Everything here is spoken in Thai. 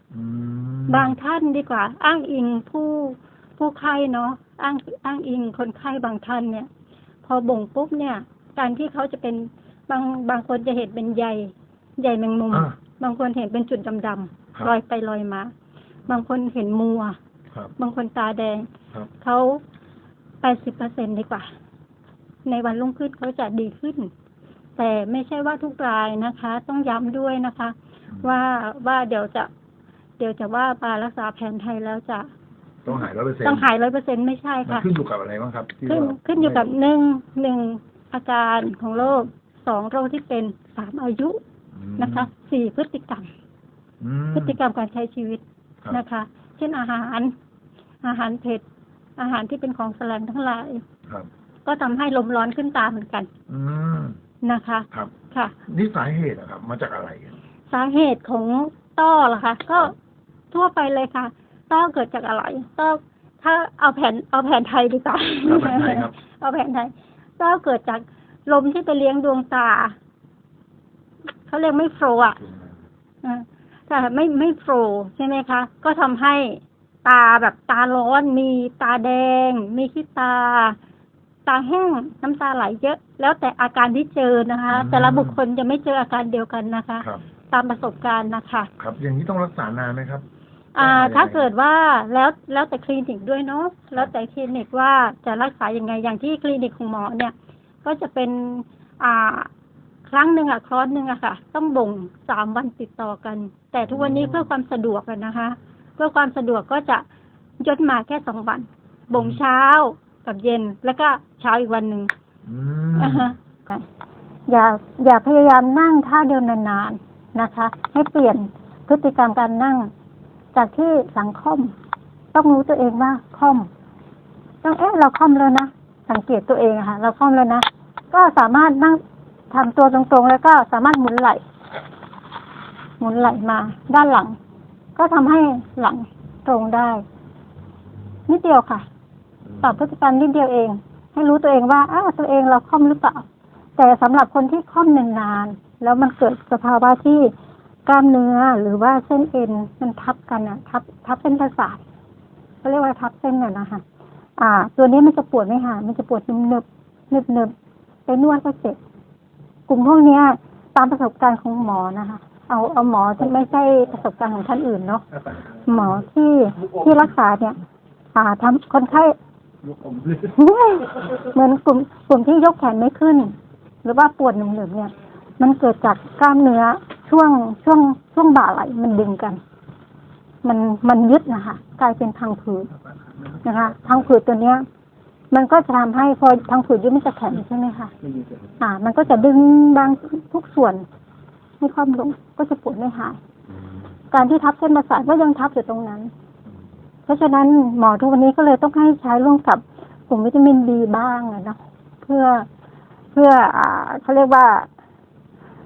อืมบางท่านดีกว่า อ้างอิงผู้ผู้ไข้เนาะอ้างอ้างอิงคนไข้บางท่านเนี่ย พอบ่งปุ๊บเนี่ย การที่เขาจะเป็นบางบางคนจะเห็นเป็นใยใยแมงมุมอ่าบางคนเห็นเป็นจุดดำครับๆลอยไปลอยมา บางคนเห็นมัวครับบางคนตาแดงครับเขา แปดสิบเปอร์เซ็นดีกว่า ในวันรุ่งขึ้นเขาจะดีขึ้น แต่ไม่ใช่ว่าทุกรายนะคะ ต้องย้ำด้วยนะคะ ว่าว่าเดี๋ยวจะ เดี๋ยวจะว่ามารักษาแผนไทยแล้วจะต้องหายร้อยเปอร์เซ็นต์ต้องหายร้อยเปอร์เซ็นไม่ใช่มันค่ะ ขึ้นอยู่กับอะไรบ้างครับที่ขึ้นว่าขึ้นอยู่กับหนึ่งหนึ่งอาการของโรคสองโรคที่เป็นสามอายุอืมนะคะสี่พฤติกรรมอืมพฤติกรรมการใช้ชีวิตครับนะคะ เช่นอาหาร อาหารเผ็ด อาหารที่เป็นของแสลงทั้งหลาย ครับ ก็ทำให้ลมร้อนขึ้นตาเหมือนกันอืมนะคะครับ ค่ะ นี่สาเหตุอะครับ มาจากอะไรอะสาเหตุของต้อล่ะคะก็ทั่วไปเลยค่ะ ต้อเกิดจากอะไรต้อถ้าเอาแผนเอาแผนไทยดีกว่าครับแบบไหนครับ เอาแผนไทยต้อเกิดจากลมที่ไปเลี้ยงดวงตาเขาเรียกไม่โฟลว์อะ อ่าแต่ไม่ไม่โฟลว์ใช่ไหมคะ ก็ทำให้ ตาแบบตาร้อน มีตาแดง มีขี้ตา ตาแห้ง น้ำตาไหลเยอะ แล้วแต่อาการที่เจอนะคะ อืม แต่ละบุคคลจะไม่เจออาการเดียวกันนะคะ ครับ ตามประสบการณ์นะคะ ครับ อย่างนี้ต้องรักษานานไหมครับ อ่า ได้ถ้าเกิดว่าแล้วแล้วแต่คลินิกด้วยเนาะแล้วแต่คลินิกว่าจะรักษายังไงอย่างที่คลินิกของหมอเนี่ย ก็จะเป็นอ่าครั้งหนึ่งอะคลอสหนึ่งอะค่ะ ต้องบ่งสามวันติดต่อกัน แต่ทุกวันนี้เพื่อความสะดวกอะนะคะ เพื่อความสะดวกก็จะย่นมาแค่สองวัน บ่งเช้ากับเย็นแล้วก็เช้าอีกวันหนึ่งอือ่ามฮะอย่าอย่าพยายามนั่งท่าเดิมนานๆนะคะ ให้เปลี่ยนพฤติกรรมการนั่ง จากที่หลังค่อมต้องรู้ตัวเองว่าค่อมต้องเอ๊ะเราค่อมแล้วนะสังเกตตัวเองอะค่ะ เราค่อมแล้วนะก็สามารถนั่งทำตัวตรงๆ แล้วก็สามารถหมุนไหล่หมุนไหล่มาด้านหลัง ก็ทำให้หลังตรงได้ นิดเดียวค่ะปรับพฤติกรรมนิดเดียวเอง ให้รู้ตัวเองว่าอ้าวตัวเองเราค่อมหรือเปล่า แต่สำหรับคนที่ค่อมนานๆแล้วมันเกิดสภาวะที่กล้ามเนื้อหรือว่าเส้นเอ็นมันทับกันอะทับ ทับเส้นประสาทเขาเรียกว่าทับเส้นน่ะนะคะอ่า ตัวนี้มันจะปวดไม่หายมันจะปวดเนึบๆเนึบไปนวดก็เจ็บกลุ่มพวกนี้ตามประสบการณ์ของหมอนะคะ เอาเอาหมอที่ไม่ใช่ประสบการณ์ของท่านอื่นเนาะหมอที่ที่รักษาเนี่ยอ่าทำคนไข้เหมือนกลุ่มกลุ่มที่ยกแขนไม่ขึ้น หรือว่าปวดหนึ่งๆเนี่ย มันเกิดจากกล้ามเนื้อช่วงช่วงช่วงบ่าไหล่มันดึงกัน มันมันยึดนะคะกลายเป็นพังผืดนะคะพังผืดตัวเนี้ย มันก็จะทำให้พอพังผืดยึดมันจะแข็งใช่ไหมคะอ่า มันก็จะดึงบางทุกส่วน ให้ความลง ก็จะปวดไม่หาย การที่ทับเส้นประสาทก็ยังทับอยู่ตรงนั้น เพราะฉะนั้นหมอทุกวันนี้ก็เลยต้องให้ใช้ร่วมกับกลุ่มวิตามินบีบ้างอะเนาะเพื่อเพื่ออ่าเขาเรียกว่า